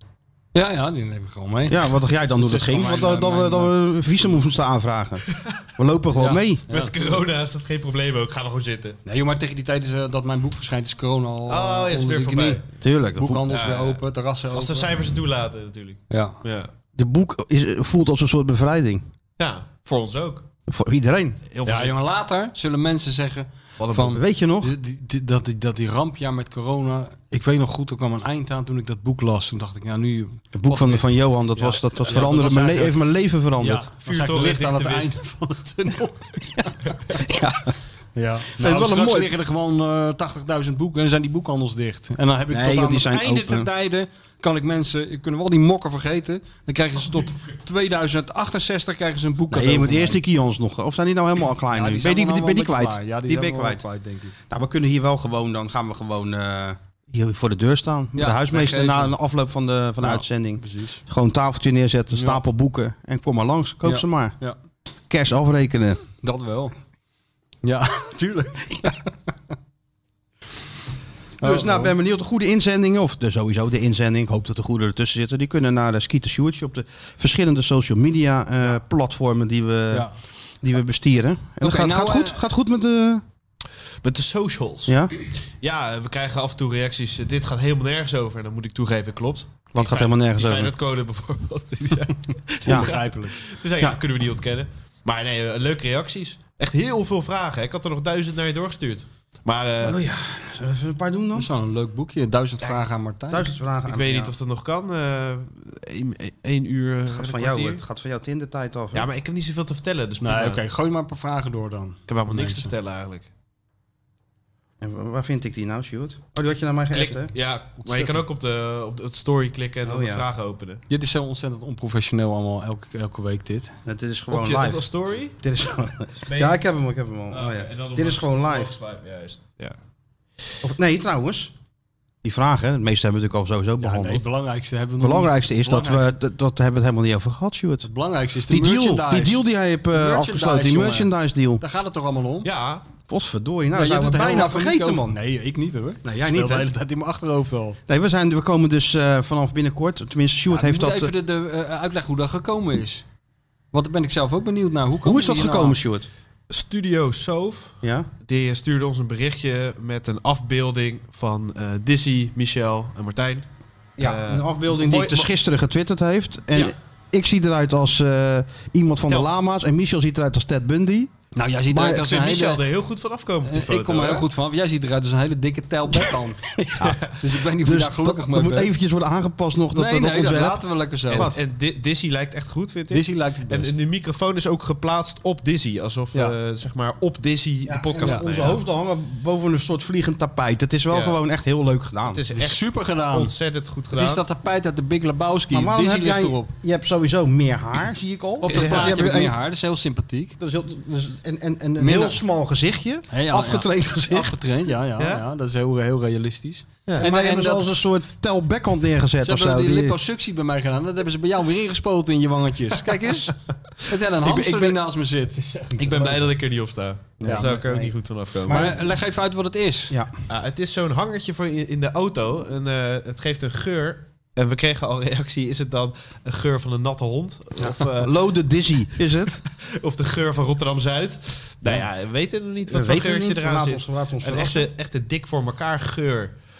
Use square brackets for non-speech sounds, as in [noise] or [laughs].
Ja, ja, die neem ik gewoon mee. Ja, wat dacht jij dan hoe dat is ging? gewoon Want mijn- dat, dat, we, mijn- dat we een visum moesten [laughs] aanvragen. We lopen gewoon Ja. mee. Ja. Met corona is dat geen probleem ook. Gaan we gewoon zitten. Nee, joh, maar tegen die tijd is, eh, dat mijn boek verschijnt is corona al eh, Oh, is onder weer de voorbij. knie. Tuurlijk. dat voelt- Boekhandels Ja, weer ja. open, terrassen Als de open. cijfers het toelaten natuurlijk. Ja. Ja. De boek is, eh, voelt als een soort bevrijding. ja, voor ons ook. Voor iedereen. Heel ja, veel jongen, later zullen mensen zeggen Wat een van... boek. Weet je nog? Die- die- die- dat, die, dat die rampjaar met corona... Ik weet nog goed, er kwam een eind aan toen ik dat boek las. Toen dacht ik, nou nu... Het boek van, van Johan, dat, Ja. was, dat, dat Ja, veranderde dat was mijn le- heeft eigenlijk- mijn leven veranderd. dat was vuurtoren eigenlijk licht aan het einde dichte mist. van de tunnel. [laughs] Ja. Nou, wel een straks mooi- liggen er gewoon eh 80.000 boeken en zijn die boekhandels dicht. En dan heb ik Nee, tot joh, aan die het zijn einde open. der tijden... kan ik mensen... kunnen we al die mokken vergeten. Dan krijgen ze [laughs] tot 2068 krijgen ze een boek Nee, je cadeau moet van eerst mij. die kions nog. Of zijn die nou helemaal al klein? Ja, nu? die ben zijn je die, allemaal die- ben je een die beetje klaar. kwijt? Ja, die die ben zijn je allemaal kwijt. denk ik. Nou, we kunnen hier wel gewoon, dan gaan we gewoon eh, hier voor de deur staan. Met Ja, de huismeester weggeven. na de afloop van de, van de Ja, uitzending. Precies. Gewoon een tafeltje neerzetten, Ja. stapel boeken. En kom maar langs, koop Ja. ze maar. Ja, Cash afrekenen. dat wel. Ja, [laughs] tuurlijk. dus nou, ben benieuwd. De goede inzendingen, of de, sowieso de inzending. Ik hoop dat de goede ertussen zitten. Die kunnen naar de Skeeter Sjoerdje op de verschillende social media eh, platformen die we, Ja. die we bestieren. En dat Oké, gaat, nou, gaat eh, goed? Gaat goed met de... Met de socials. Ja? Ja, we krijgen af en toe reacties. eh, Dit gaat helemaal nergens over. En dan moet ik toegeven, klopt. Wat gaat helemaal nergens over? Dat code bijvoorbeeld. [laughs] [laughs] Die zijn- Ja. Begrijpelijk. Toen zei ik, ja, kunnen we niet ontkennen. Maar nee, eh, leuke reacties. Echt heel veel vragen. Ik had er nog duizend naar je doorgestuurd. Maar eh, Oh ja, zullen we even een paar doen Dat dan? is wel een leuk boekje. Duizend vragen aan Martijn. Duizend vragen. ik aan- weet ja. niet of dat nog kan. Eén uur. eh, Het gaat een van jou, kwartier. het gaat van jou Tinder-tijd af. hè? Ja, maar ik heb niet zoveel te vertellen. Dus Nee, prima. oké. Gooi maar een paar vragen door dan. Ik heb helemaal niks te Nee, vertellen eigenlijk. En wa- waar vind ik die nou, Sjoerd? Oh, die had je naar mij geëst, hè? Klik- ja, maar je kan ook op, de, op het story klikken en Oh, dan de ja. vragen openen. Dit is zo ontzettend onprofessioneel allemaal elke, elke week dit. Nee, Dit is Op gewoon je op de live. story? Dit is, ben je- ja, ik heb hem, ik heb hem al. Ah, Oh, oké, en dan ja. omhoog- Dit is gewoon omhoog live. swipen, Juist. Ja. Of, nee, trouwens. Die vragen, het meeste hebben we natuurlijk al sowieso Ja, behandeld. nee, het belangrijkste hebben we Het nog belangrijkste is dat we, Belangrijkste- dat, dat hebben we het helemaal niet over gehad, Stuart. Het belangrijkste is de Die deal, merchandise. die deal die jij hebt eh, merchandise, afgesloten, die jongen. merchandise deal. Daar gaat het toch allemaal om? ja, Potverdorie, nou Ja, jij zijn we doet er bijna helemaal niet vergeten, over. man. Nee, ik niet hoor. jij Speelt niet, de hè? hele tijd in mijn achterhoofd al. Nee, we, zijn, we komen dus eh, vanaf binnenkort, tenminste Stuart Ja, heeft je dat... moet eh, even de, de, eh, uitleggen hoe dat gekomen is. Want daar ben ik zelf ook benieuwd naar. Hoe, eh, hoe is dat gekomen, Stuart? Studio Soof. Ja? Die stuurde ons een berichtje met een afbeelding van eh Dizzy, Michel en Martijn. Ja, Eh, een afbeelding die mooi- ik dus gisteren getwitterd heeft. En Ja. ik zie eruit als eh, iemand van Tel. de lama's. En Michel ziet eruit als Ted Bundy. Nou, jij ziet Maar eruit Ik als een vind Michel hele... er heel goed van afkomen op die eh, foto. ik kom er heel hè? goed van. want Jij ziet eruit als een hele dikke [laughs] telbekkant. [laughs] Dus ik weet niet of je Dus daar gelukkig dat, mee dat moet bent. eventjes worden aangepast nog, dat, nee, dat nee, dat ontwerp. laten we lekker zo. En, en Di- Dizzy lijkt echt goed, vind ik. Dizzy lijkt het En, best. en de microfoon is ook geplaatst op Dizzy. Alsof, Ja. eh, zeg maar, op Dizzy de podcast Ja, onze opnemen. hoofden hangen boven een soort vliegend tapijt. Het is wel Ja. gewoon echt heel leuk gedaan. Het is Het is echt super gedaan. ontzettend goed Het gedaan. is dat tapijt uit de Big Lebowski. Maar waarom Dizzy heb ligt jij, erop. Je hebt sowieso meer haar, zie ik al. Op Dus dat je plaatje hebt heb ik een- meer haar. Dat is heel sympathiek. dat is heel- dat is een, en, en een Minder. heel smal gezichtje. Hey, ja, afgetraind gezicht. Afgetraind, ja, ja, ja? Ja? Dat is heel, heel realistisch. Ja, en- maar en hebben ze dat- als een soort telbackhand neergezet Ze of hebben zo. die, Die- liposuctie bij mij gedaan. Dat hebben ze bij jou weer ingespoten in je [laughs] wangetjes. Kijk eens. Het Ellen ben- Hamster die ik ben- naast me zit. Ik ben blij dat ik er niet op sta. Daar zou ik er ook nee. niet goed van afkomen. Maar eh, leg even uit wat het is. ja. Ah, het is zo'n hangertje voor in, in de auto. En, eh, het geeft een geur. En we kregen al reactie, is het dan een geur van een natte hond? Of, eh, Loaded Dizzy is het. of de geur van Rotterdam-Zuid? Nou ja, we weten nog niet We wat voor weten het geurtje niet. eraan Laat zit. ons- laat ons Een verrassen. echte, echte dik voor elkaar geur